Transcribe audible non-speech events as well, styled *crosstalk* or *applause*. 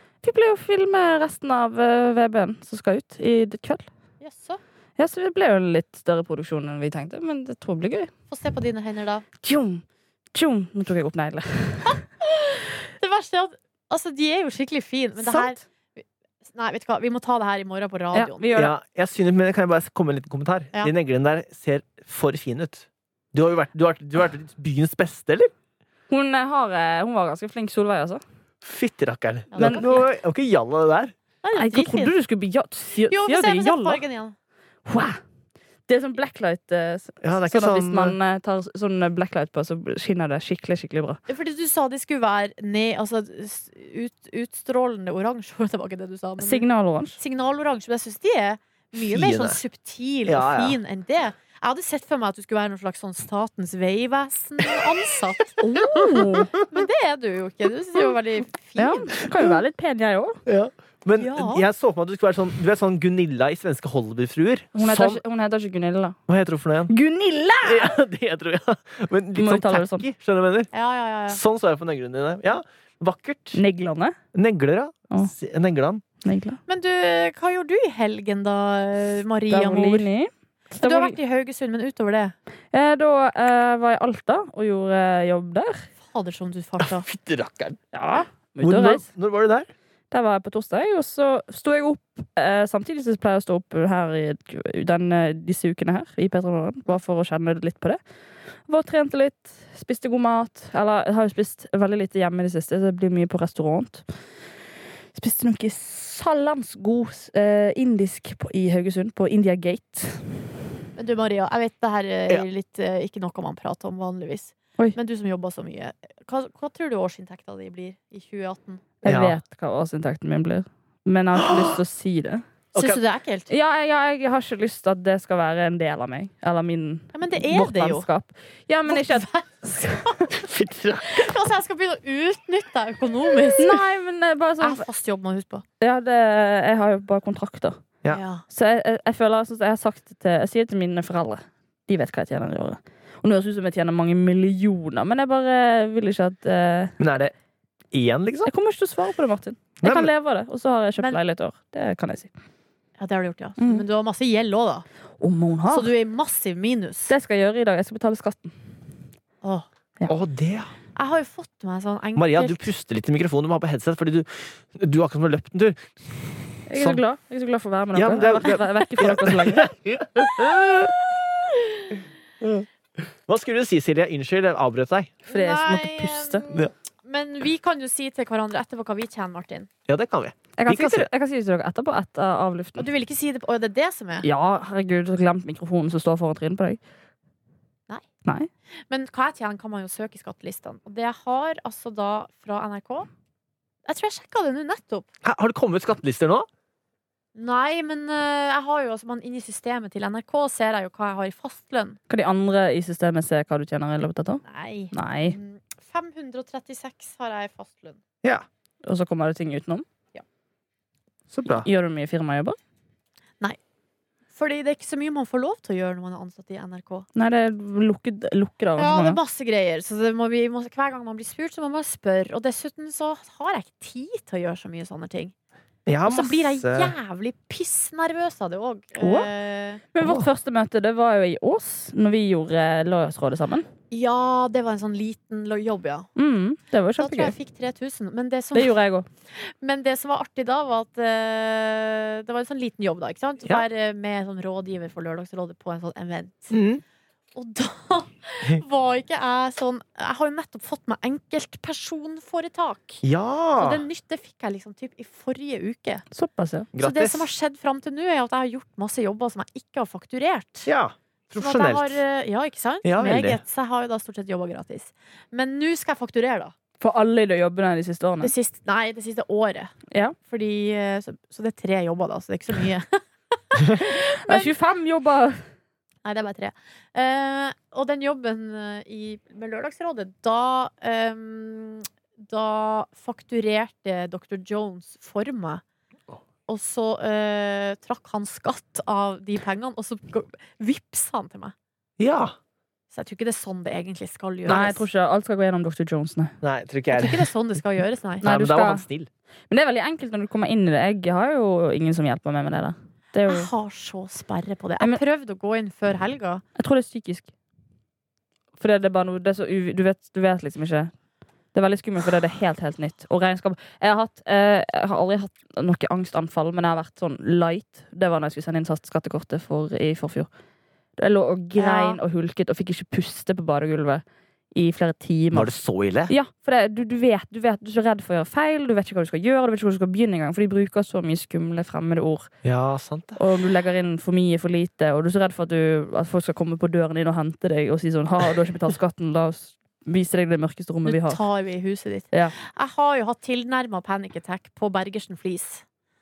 Vi ble jo filme resten av eh, VB-en som skal ut i d- kveld. Jaså. Ja, så det ble jo en litt større produksjon enn vi tenkte, men det tror jeg blir gøy. Få se på dine hender, da. Tjom, Tjom! Nå tok jeg opp negler. Det verste er at altså, de er jo skikkelig fine, men det her Sant? Nei, vet du hva, vi må ta det her i morgen på Ja, radioen. vi gjør det. Ja, jeg synes, men kan jeg bare komme med en liten kommentar? Ja. De neglene der ser for fine ut. Du har jo vært, du har, vært- du har vært byens beste, eller? Hun, eh, har, eh, hun var ganske flink, Solveig, altså. Fytterakkeren. Ja, Du har det ikke var noe- du har ikke jalla det der. Nei, det er Nei, jeg dritfint. trodde du skulle bli ja, sier- Jo, få sier se, du få se jalla? fargen igjen. Wow. Det er sånn blacklight eh, s- Ja, det er ikke sånn at Hvis sånn- man eh, tar s- sånn eh, blacklight på, så skinner det skikkelig skikkelig bra. Fordi du sa de skulle være ned, altså, s- ut, utstrålende oransje. *laughs* Det var ikke det du sa. men- *laughs* Signaloransje. signaloransje, men jeg syns de er mye mer Fine. sånn subtil Ja, ja. og fin enn det. Jeg hadde sett for meg at du skulle være noen slags sånn Statens *laughs* vegvesen-ansatt, Oh. men det er du jo ikke. Du synes jo veldig fin. Ja, kan jo være litt pen, jeg òg. Men Ja. jeg så på meg at du skulle være sånn, du er sånn Gunilla i svenske Hollywood-fruer. Hun, heter Sånn, ikke- hun heter ikke Gunilla. hva heter hun for noe igjen? Gunilla! *laughs* Ja, det tror jeg. Men Du litt må sånn uttale tacky, det sånn. skjønner du hva jeg mener? Ja, ja, ja, ja. Sånn så jeg på neglene dine. Ja, vakkert. Neglene. Negler, ja. Å. Se- Neglene. Negler. Men du, hva gjorde du i helgen da, Maria Mor? Stavolini. Du har Stavol- vært i Haugesund, men utover det Eh, Da eh, var jeg i Alta og gjorde eh, jobb der. Fader, som du farta. Fytterakkeren. Ja, ute Hvor- og Når, reise. når var du der? Der var jeg på torsdag, og så sto jeg opp eh, samtidig som jeg pleier å stå opp her i den, eh, disse ukene her i Petremorgen, bare for å kjenne litt på det. Var og trente litt, spiste god mat. Eller jeg har jo spist veldig lite hjemme i det siste, så det blir mye på restaurant. Spiste noe salans god eh, indisk på, i Haugesund, på India Gate. *laughs* Men du, Maria, jeg vet det her er Ja. litt, eh, ikke noe man prater om vanligvis. Oi. Men du som jobber så mye, hva, hva tror du årsinntekta di blir i 2018? Jeg Ja. vet hva årsinntekten min blir, men jeg har ikke lyst til å si det. Ok. Syns du det er ekkelt? Ja, jeg, jeg har ikke lyst til at det skal være en del av meg, eller min, Ja, men det er vårt det jo. vennskap. Ja, men ikke at Fytterakkeren. Altså, jeg skal begynne å utnytte deg økonomisk. Nei, men eh, bare Jeg sånn har fast jobb, må du huske på. Ja, det, jeg har jo bare kontrakter. Ja. Så jeg, jeg, jeg føler sånn som jeg har sagt det til Jeg sier det til mine foreldre. De vet hva jeg tjener i året. Og nå høres det ut som jeg tjener mange millioner, men jeg bare vil ikke at eh, Men er det én, liksom? Jeg kommer ikke til å svare på det, Martin. Nei, Jeg kan men- leve av det, og så har jeg kjøpt Men- leilighet i år. Det kan jeg si. Ja, det har du gjort, ja. Mm. Men du har masse gjeld òg, da. Om hun Så Ah. har. du er i massiv minus. Det skal jeg gjøre i dag. Jeg skal betale skatten. Åh. Ja. Å, det, ja. Jeg har jo fått meg sånn enkelt Maria, du puster litt i mikrofonen. Du må ha på headset fordi du, du har akkurat som du har løpt en tur. Jeg er så Sånn. glad Jeg er så glad for å være med Ja, dere. men Jeg har det- vært vært vekke fra dere så lenge. *laughs* Hva skulle du si, Silje? Unnskyld, jeg avbrøt deg. Fordi jeg sånn måtte Nei, puste. em, Men vi kan jo si til hverandre etterpå hva vi tjener, Martin. Ja, det kan vi. Jeg kan, vi kan si til, se. jeg kan si det til dere etterpå, etter Og avluften. du vil ikke si det på Å, det er det som er? Ja, herregud, så glemt mikrofonen som står foran trynet på deg. Nei. Nei. Men hva jeg tjener, kan man jo søke i skattelistene. Og det jeg har altså da fra NRK Jeg tror jeg sjekka det nå nettopp. Hæ, Har det kommet skattelister nå? Nei, men eh, jeg har jo altså man inni systemet til NRK ser jeg jo hva jeg har i fastlønn. Kan de andre i systemet se hva du tjener i løpet av et år? Nei. Nei. Mm, 536 har jeg i fastlønn. Og så kommer det ting utenom? Så bra. Gjør du mye firmajobber? Fordi det er ikke så mye man får lov til å gjøre når man er ansatt i NRK. Nei, det er lukket, lukkede Ja, det er arrangementer. masse greier. Så det må vi, må, hver gang man blir spurt, så må man spørre. Og dessuten så har jeg ikke tid til å gjøre så mye sånne ting. Jeg har Og så blir jeg masse- jævlig pissnervøs av det Eh, òg. Åh? Men vårt første møte det var jo i Ås, når vi gjorde Lørdagsrådet sammen. ja, det var en sånn liten lo- jobb, ja. Mm, det var jo Da tror jeg kjempegøy. jeg fikk 3000. Men det som, Det gjorde jeg òg. men det som var artig da, var at eh, det var en sånn liten jobb, da. ikke sant? Ja. Være med sånn rådgiver for Lørdagsrådet på en sånn event. Mm. Og *laughs* da var ikke jeg sånn Jeg har jo nettopp fått meg enkeltpersonforetak. Så Ja! det nytt det fikk jeg liksom typ i forrige uke. Såpass, ja. Så det Grattis. som har skjedd fram til nå, er at jeg har gjort masse jobber som jeg ikke har fakturert. Ja. Sånn at jeg har, Profesjonelt. eh, ja, ikke sant? Ja, veldig. Meget. Så jeg har jo da stort sett jobba gratis. Men nå skal jeg fakturere, da. For alle de jobbene de siste Mm. årene. Det siste, nei, det siste året. Ja. Fordi, eh, så, så det er tre jobber, da, så det er ikke så mye. Det er 25 jobber! Nei, det er bare tre. Eh, og den jobben eh, i, med Lørdagsrådet, da ehm, Da fakturerte Dr. Jones for meg. Og så eh, trakk han skatt av de pengene, og så go- vippsa han til meg. Ja. Så jeg tror ikke det er sånn det egentlig skal gjøres. Nei, jeg tror ikke alt skal gå gjennom Dr. Jones, nei. Nei, tror ikke Jeg jeg tror ikke det er sånn det skal gjøres, nei. Nei, Nei, du men da var skal- han snill. Men det er veldig enkelt når du kommer inn i det. Jeg har jo ingen som hjelper meg med det der. Det er jo, Jeg har så sperre på det. Nei, men- Jeg prøvde å gå inn før helga. jeg tror det er psykisk. Fordi det er bare noe det er så u, du, vet, du vet liksom ikke. Det er veldig skummelt, fordi det er helt helt nytt. Og regnskap Jeg har, hatt, eh, jeg har aldri hatt noe angstanfall, men jeg har vært sånn light. Det var når jeg skulle sende inn sats- skattekortet for, i forfjor. Jeg lå og grein og hulket og fikk ikke puste på badegulvet i flere timer. Var det så ille? Ja, for det, du, du, vet, du vet Du er så redd for å gjøre feil, du vet ikke hva du skal gjøre, du vet ikke hvor du skal begynne engang, for de bruker så mye skumle fremmede ord. Ja, sant det. Og du legger inn for mye, for lite, og du er så redd for at, du, at folk skal komme på døren din og hente deg og si sånn Ha, du har ikke betalt skatten, la oss vise deg det mørkeste Nå rommet vi har. tar vi huset ditt. Ja. Jeg har jo hatt tilnærma panic attack på Bergersen Flis.